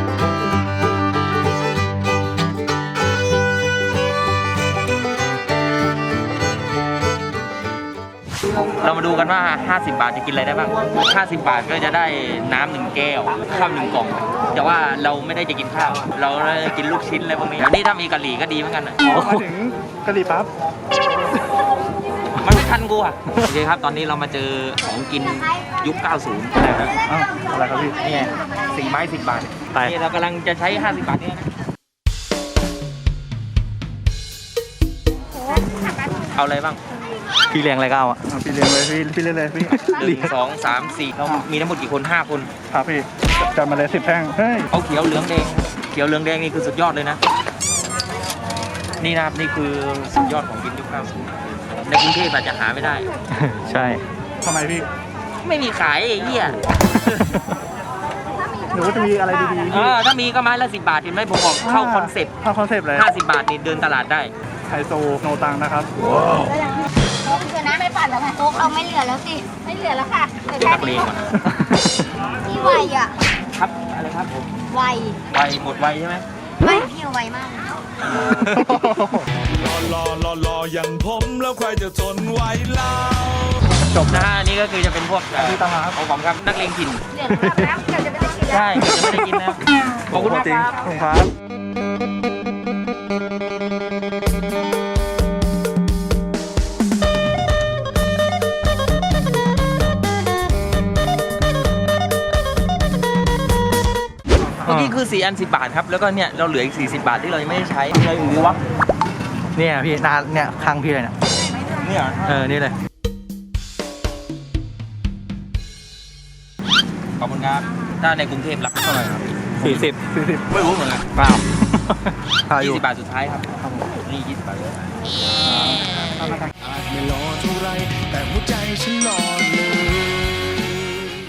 ดูกันว่า 50 บาทจะกินอะไรได้บ้าง 50 บาทก็จะได้น้ำหนึ่งแก้ว ข้าวหนึ่งกล่อง แต่ว่าเราไม่ได้จะกินข้าว เราจะกินลูกชิ้นอะไรพวกนี้อันนี้ถ้ามีกะหรี่ก็ดีเหมือนกันนะอ๋อมาถึงกะหรี่ปั๊บมันไม่ทันกูอะโอเคครับ ตอนนี้เรามาเจอของกินยุค 90อ้าวอะไรครับพี่นี่ไงสี่ไม้สิบบาทไปนี่เรากำลังจะใช้ 50 บาทนี่นะเอาอะไรบ้าง พี่เลี้ยงอะไรก็เอาอะอะพี่เรียนเลยพี่พี่เรียนเลยพี่หนึ่งสองสามสี่เรามีทั้งหมดกี่คนห้าคน ครับพี่จัดมาเลยสิบแท่งเฮ้ยเอาเขียวเหลืองแดงเขียวเหลืองแดงนี่คือสุดยอดเลยนะ นี่นะครับนี่คือสุดยอดของกินยุค90ในกรุงเทพอาจจะหาไม่ได้ ใช่ ทำไมพี่ไม่มีขายไอ้เหี้ยหรือว่าจะมีอะไรดีๆเอพี่อถ้ามีก็ไม้ละสิบบาทเห็นไหมผมบอกเข้าคอนเซ็ปต์เข้าคอนเซปต์เลยห้าสิบบาทนี่เดินตลาดได้ไฮโซโนตังนะครับเดี๋ยวนะไม่ปั่นแล้วค่ะโต๊ะเราไม่เหลือแล้วสิ ไม่เหลือแล้วค่ะเหลือเป็นแค่นักเลงว่ะพี่ไวอะ ครับอะไรครับผมไวไวหมดไวใช่ไหมไม่พี่ไวมาก รอรอรอรออย่างผมแล้วใครจะทนไหวเล่า จบนะฮะอันนี้ก็คือจะเป็นพวกเอ่อที่ตามมาครับของผมครับนักเลงถิ่นเหลือแล้วเดี๋ยวจะไม่ได้กินแล้ว ใช่เดี๋ยวจะไม่ได้กินนะขอบคุณมากจริงครับขอบคุณครับ 4 อัน 10 บาทครับ แล้วก็เนี่ยเราเหลืออีก 40 บาทที่เรายังไม่ได้ใช้มีอะไรอื่นหรือวะเนี่ยพี่หนาเนี่ยข้างพี่เลยนะเนี่ยเออ นี่เลย ขอบคุณครับ ถ้าในกรุงเทพรับเท่าไหร่ครับสี่สิบสี่สิบไม่รู้เหมือนกันเปล่าพาอยู่20บาทสุดท้ายครับ นี่20บาทไม่รอเท่าไรแต่หัวใจฉันนอนเลย